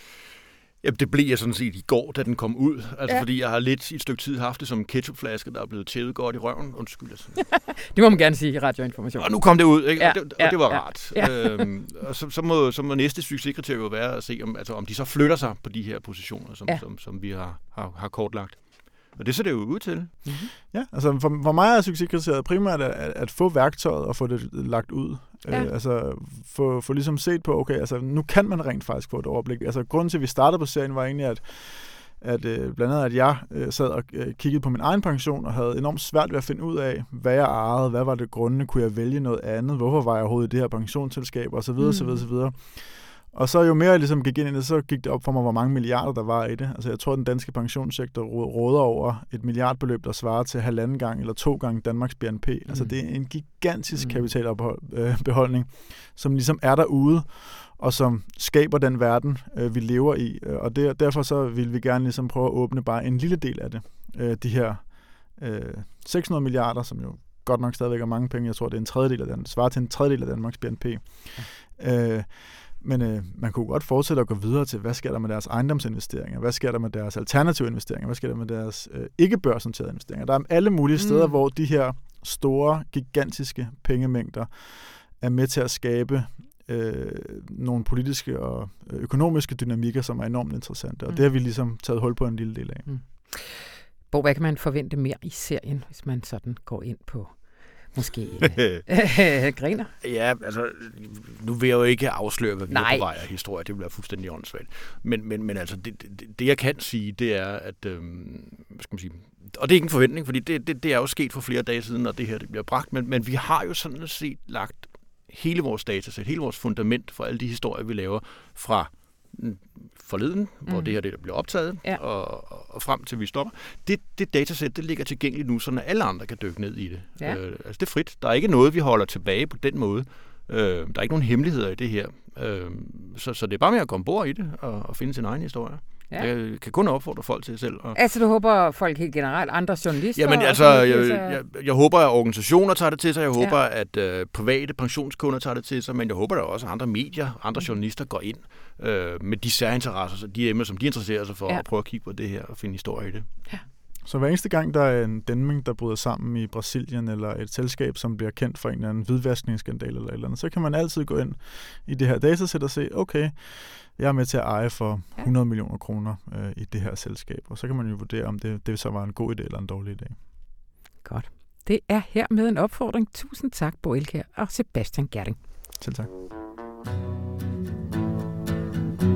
Jamen, det blev jeg sådan set i går, da den kom ud. Altså, ja. fordi jeg har lidt i et stykke tid haft det som en ketchupflaske, der er blevet tævet godt i røven. Undskyld. Altså. det må man gerne sige i radioinformation. Og nu kom det ud, ikke? Ja, og, det, ja, og det var ja, rart. Ja. Øhm, og så, så, må, så må næste succeskriterie jo være at se, om, altså, om de så flytter sig på de her positioner, som, ja. som, som vi har, har, har kortlagt. Og det ser det jo ud til. Mm-hmm. Ja, altså for, for mig er succeskriteriet primært at, at, at få værktøjet og få det lagt ud. Ja. Øh, altså få, få ligesom set på, okay, altså nu kan man rent faktisk få et overblik. Altså grunden til, at vi startede på serien, var egentlig, at at øh, blandt andet, at jeg øh, sad og øh, kiggede på min egen pension og havde enormt svært ved at finde ud af, hvad jeg ejede, hvad var det grunde, kunne jeg vælge noget andet, hvorfor var jeg overhovedet i det her pensionsselskab, osv. Mm. osv., osv. Og så jo mere jeg ligesom gik ind i det, så gik det op for mig, hvor mange milliarder der var i det. Altså jeg tror, at den danske pensionssektor råder over et milliardbeløb, der svarer til halvanden gang eller to gange Danmarks BNP. Altså, mm. Altså det er en gigantisk mm. kapitalbeholdning, som ligesom er derude, og som skaber den verden, øh, vi lever i. Og der, derfor så vil vi gerne ligesom prøve at åbne bare en lille del af det. Øh, de her øh, 600 milliarder, som jo godt nok stadigvæk er mange penge. Jeg tror, det er en tredjedel af den, svarer til en tredjedel af Danmarks BNP. Ja. Øh, men øh, man kunne godt fortsætte at gå videre til, hvad sker der med deres ejendomsinvesteringer? Hvad sker der med deres alternative investeringer? Hvad sker der med deres øh, ikke-børsnoterede investeringer? Der er alle mulige steder, mm. hvor de her store, gigantiske pengemængder er med til at skabe øh, nogle politiske og økonomiske dynamikker, som er enormt interessante. Og mm. det har vi ligesom taget hul på en lille del af. Mm. Hvor hvad kan man forvente mere i serien, hvis man sådan går ind på måske griner. Ja, altså, nu vil jeg jo ikke afsløre, hvad vi Nej. er på vej af historie. Det bliver fuldstændig åndssvagt. Men, men, men altså, det, det, det, jeg kan sige, det er, at, øhm, hvad skal man sige, og det er ikke en forventning, fordi det, det, det er jo sket for flere dage siden, når det her det bliver bragt, men, men vi har jo sådan set lagt hele vores datasæt, hele vores fundament for alle de historier, vi laver fra forleden, mm. hvor det her det bliver optaget, ja. og, og frem til vi stopper. Det, det datasæt, det ligger tilgængeligt nu, så alle andre kan dykke ned i det. Ja. Øh, altså det er frit. Der er ikke noget, vi holder tilbage på den måde. Øh, der er ikke nogen hemmeligheder i det her. Øh, så, så det er bare med at komme bord i det og, og finde sin egen historie. Ja. Jeg kan kun opfordre folk til selv. Og... Altså, du håber folk helt generelt, andre journalister? Jamen, altså, jeg, jeg, jeg håber, at organisationer tager det til sig. Jeg håber, ja. at øh, private pensionskunder tager det til sig. Men jeg håber, at også andre medier, andre mm. journalister går ind øh, med de særinteresser, de emner, som de interesserer sig for, ja. at prøve at kigge på det her og finde historie i det. Ja. Så hver eneste gang, der er en dæmning, der bryder sammen i Brasilien, eller et selskab, som bliver kendt for en eller anden hvidvaskningsskandal eller et eller andet, så kan man altid gå ind i det her datasæt og se, okay, jeg er med til at eje for 100 millioner kroner øh, i det her selskab, og så kan man jo vurdere, om det, det så var en god idé eller en dårlig idé. Godt. Det er her med en opfordring. Tusind tak, Bo Elkær og Sebastian Gerding. Selv tak.